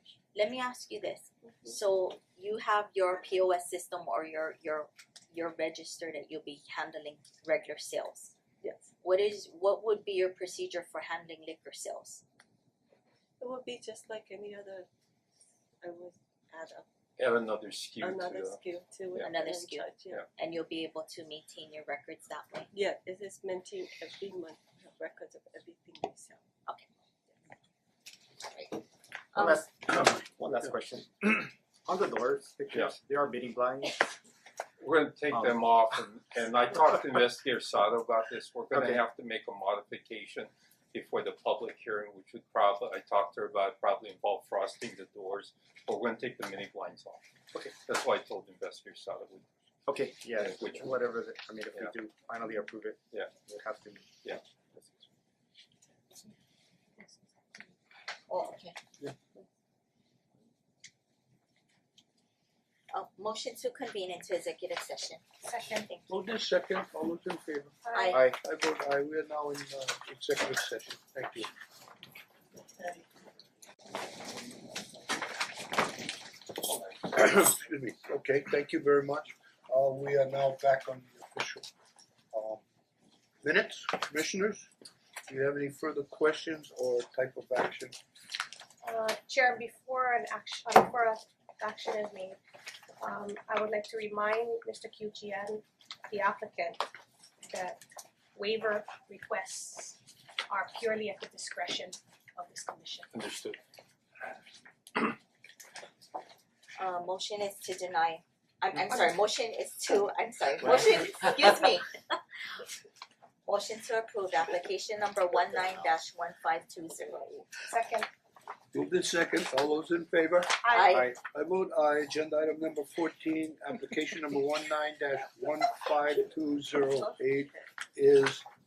let me ask you this. So you have your POS system or your your your register that you'll be handling regular sales. yes. What is what would be your procedure for handling liquor sales? It would be just like any other, I would add up Add another SKU to uh, another the, skill to it. Yeah. Another and SKU. charge, Yeah, And you'll be able to maintain your records that way. yeah, it is minting every month, we have records of everything we sell. One Um, last, one last question. On the doors, pictures, there are bidding blinds. we're gonna take Oh. them off and and I talked to investigator Sato about this, we're gonna Okay. have to make a modification before the public hearing, which would probably, I talked to her about, probably involve frosting the doors, but we're gonna take the mini blinds off. Okay. That's why I told investigator Sato, we, Okay, yeah, Which- whatever, the- I mean, if Yeah. we do finally approve it, Yeah. it has to be. Yeah. oh, okay. Yeah. Uh, motion to convene into executive session. Second. Thank you. Hold this second, all those in favor, Aye. Aye. I vote aye, we are now in uh executive session, thank you. Excuse me, okay, thank you very much, uh we are now back on the official um minutes, commissioners. Do you have any further questions or type of action? Uh Chair, before an action, uh, before a action is made, um I would like to remind Mister Q G N, the applicant, that waiver requests are purely at the discretion of this commission. understood, Uh motion is to deny, I'm I'm sorry, motion is to, I'm sorry, motion, excuse me. Motion to approve application number one nine dash one five two zero. Second, Move this second, all those in favor? I Aye. I vote aye, agenda item number fourteen, application number one nine dash one five two zero eight is